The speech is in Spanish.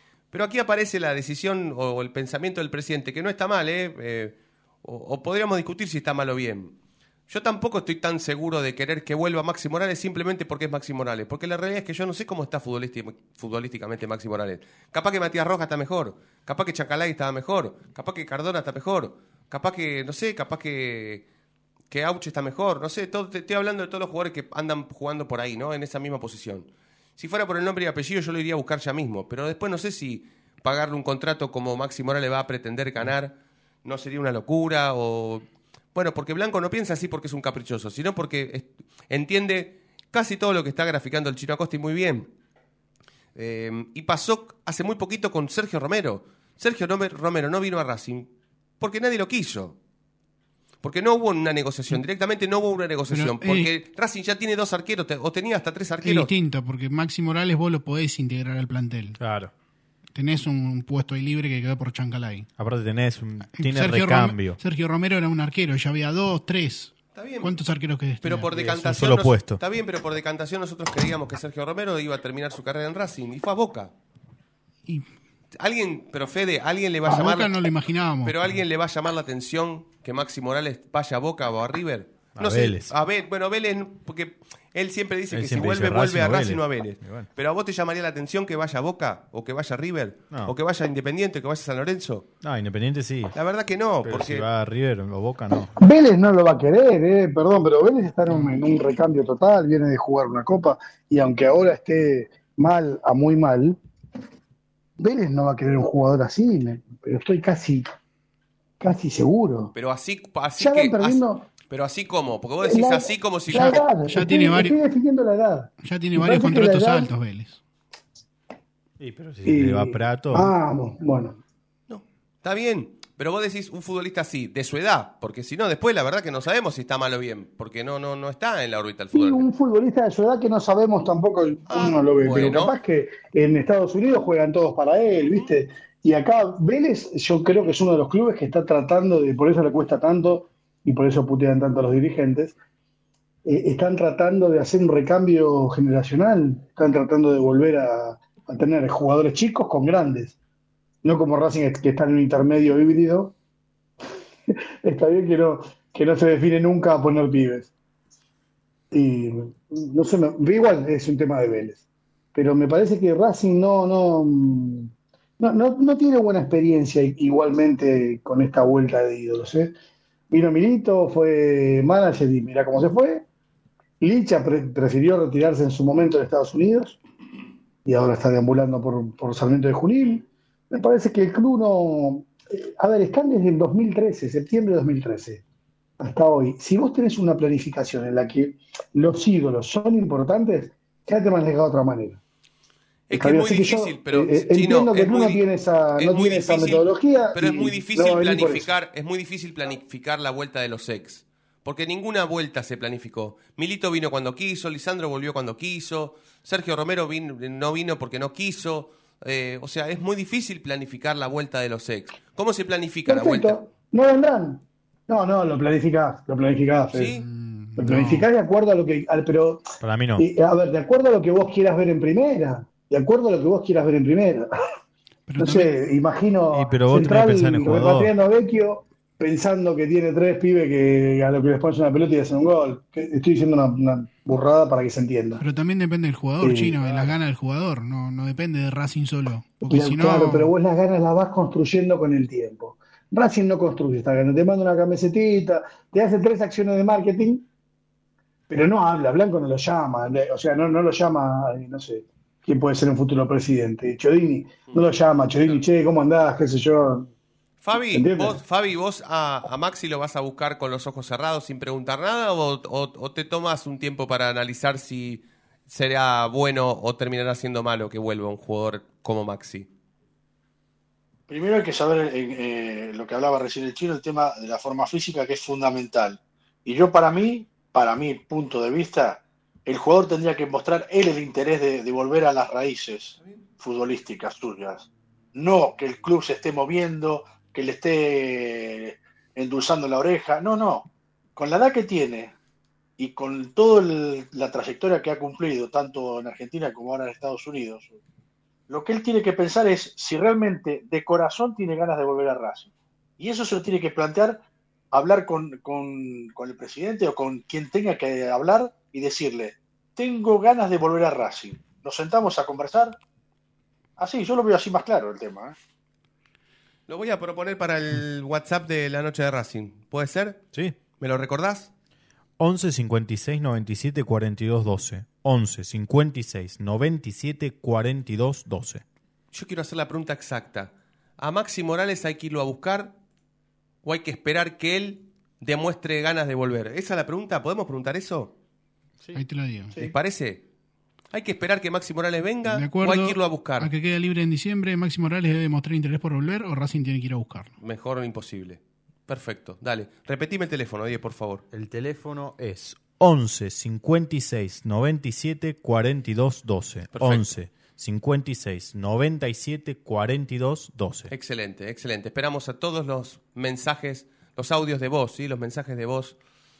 Pero aquí aparece la decisión o el pensamiento del presidente, que no está mal, ¿eh? Eh, o, podríamos discutir si está mal o bien. Yo tampoco estoy tan seguro de querer que vuelva Maxi Morales simplemente porque es Maxi Morales. Porque la realidad es que yo no sé cómo está futbolísti- futbolísticamente Maxi Morales. Capaz que Matías Rojas está mejor. Capaz que Chacalay estaba mejor. Capaz que Cardona está mejor. Capaz que, no sé, capaz que, que Auche está mejor. No sé, todo- te estoy hablando de todos los jugadores que andan jugando por ahí, ¿no? En esa misma posición. Si fuera por el nombre y apellido, yo lo iría a buscar ya mismo. Pero después no sé si pagarle un contrato como Maxi Morales va a pretender ganar no sería una locura o... Bueno, porque Blanco no piensa así porque es un caprichoso, sino porque entiende casi todo lo que está graficando el chino Acosta y muy bien. Eh, y pasó hace muy poquito con Sergio Romero. Sergio Rome- Romero no vino a Racing porque nadie lo quiso. Porque no hubo una negociación, directamente no hubo una negociación. Pero, eh, porque Racing ya tiene dos arqueros, te- o tenía hasta tres Es arqueros. distinto, porque Maxi Morales vos lo podés integrar al plantel. Claro. tenés un puesto ahí libre que quedó por Chancalay. Aparte tenés un, tiene Sergio recambio. Sergio Romero era un arquero, ya había dos, tres. Está bien. ¿Cuántos arqueros que Pero por es decantación. solo nos- puesto. Está bien, pero por decantación nosotros creíamos que Sergio Romero iba a terminar su carrera en Racing y fue a Boca. Y Alguien, pero Fede, alguien le va a a llamar. Boca no lo imaginábamos. Pero alguien le va a llamar la atención que Maxi Morales vaya a Boca o a River. A No sé, Vélez. a Vélez. Bueno, Vélez, porque él siempre dice Él que si vuelve, vuelve a Racing o a Vélez. Bueno. Pero a vos te llamaría la atención que vaya a Boca o que vaya a River No. o que vaya a Independiente o que vaya a San Lorenzo. No, Independiente sí. La verdad que no, Pero porque si va a River o Boca, no. Vélez no lo va a querer, eh, perdón, pero Vélez está en un, en un recambio total, viene de jugar una copa y aunque ahora esté mal a muy mal, Vélez no va a querer un jugador así, me- pero estoy casi, casi seguro. pero así, así Ya que van perdiendo así- pero así como, porque vos decís la- así como si la ya edad, ya estoy- tiene varios- Estoy definiendo la edad. Ya tiene Me varios parece que la contratos edad- altos, Vélez. Sí, pero si Y- le va Prato. Ah, bueno. No, está bien. Pero vos decís un futbolista así, de su edad, porque si no, después la verdad que no sabemos si está mal o bien, porque no, no, no está en la órbita del Y fútbol. un futbolista de su edad que no sabemos tampoco Ah, uno lo ve, bueno. pero capaz que en Estados Unidos juegan todos para él, ¿viste? Y acá Vélez, yo creo que es uno de los clubes que está tratando de, por eso le cuesta tanto y por eso putean tanto a los dirigentes, eh, están tratando de hacer un recambio generacional, están tratando de volver a, a tener jugadores chicos con grandes, no como Racing que está en un intermedio híbrido. Está bien que no, que no se define nunca a poner pibes. Y no sé, me- igual es un tema de Vélez. Pero me parece que Racing no, no, no, no, no tiene buena experiencia igualmente con esta vuelta de ídolos. ¿eh? Vino Milito, fue manager y mira cómo se fue. Licha pre- prefirió retirarse en su momento de Estados Unidos y ahora está deambulando por, por Sarmiento de Junín. Me parece que el club no. A ver, están desde el 2013, septiembre de 2013 hasta hoy, si vos tenés una planificación en la que los ídolos son importantes, ya te manejas de otra manera. Es que es muy difícil, pero eh, eh, entiendo que no tienes esa, es no muy tienes esa metodología. Pero es muy difícil planificar, es muy difícil planificar la vuelta de los ex. Porque ninguna vuelta se planificó. Milito vino cuando quiso, Lisandro volvió cuando quiso, Sergio Romero no vino porque no quiso. Eh, o sea, es muy difícil planificar la vuelta de los ex. ¿Cómo se planifica la vuelta? No vendrán. No, no, lo planificás, lo planificás. ¿Sí? Mm, Lo no. planificás de acuerdo a lo que. al- pero, Para mí no. eh, a ver, de acuerdo a lo que vos quieras ver en primera. De acuerdo a lo que vos quieras ver en primera. Pero No también- sé, imagino Y pero vos tenés que Central pensar en el jugador. repatriando a Vecchio pensando que tiene tres pibes que a lo que les pones una pelota y hacen un gol. Estoy diciendo una, una burrada para que se entienda. Pero también depende del jugador Sí, chino, de las ganas del jugador, no, no depende de Racing solo. Porque Claro, si no, claro, pero vos las ganas las vas construyendo con el tiempo. Racing no construye esta gana, te manda una camisetita, te hace tres acciones de marketing, pero no habla, Blanco no lo llama, o sea, no, no lo llama, eh, no sé, quién puede ser un futuro presidente, Chodini, no lo llama, Chodini, che, ¿cómo andás? qué sé yo. Fabi, ¿Entiendes? vos, Fabi, vos a, a Maxi lo vas a buscar con los ojos cerrados sin preguntar nada o, o- o te tomas un tiempo para analizar si será bueno o terminará siendo malo que vuelva un jugador como Maxi? Primero hay que saber eh, eh, lo que hablaba recién el chino, el tema de la forma física, que es fundamental. Y yo para mí, para mi punto de vista, el jugador tendría que mostrar él el interés de, de volver a las raíces futbolísticas suyas. No que el club se esté moviendo, que le esté endulzando la oreja. No, no. Con la edad que tiene y con toda la trayectoria que ha cumplido, tanto en Argentina como ahora en Estados Unidos, lo que él tiene que pensar es si realmente de corazón tiene ganas de volver a Racing. Y eso se lo tiene que plantear, hablar con, con- con el presidente o con quien tenga que hablar y decirle, tengo ganas de volver a Racing. ¿Nos sentamos a conversar? Así, yo lo veo así más claro el tema. ¿eh? Lo voy a proponer para el WhatsApp de la noche de Racing. ¿Puede ser? Sí. ¿Me lo recordás? 11 56 97 42 12. 11 56 97 42 12. Yo quiero hacer la pregunta exacta. ¿A Maxi Morales hay que irlo a buscar o hay que esperar que él demuestre ganas de volver? ¿Esa es la pregunta? ¿Podemos preguntar eso? ahí te lo digo. ¿Les parece? ¿Hay que esperar que Maxi Morales venga De o hay que irlo a buscar? a que quede libre en diciembre, Maxi Morales debe mostrar interés por volver o Racing tiene que ir a buscarlo. Mejor o imposible. Perfecto, dale. Repetime el teléfono, Diez, por favor. El teléfono es 11 56 97 42 12. Perfecto. 11 56 97 42 12. Excelente, excelente. Esperamos a todos los mensajes, los audios de voz, ¿sí? los mensajes de voz,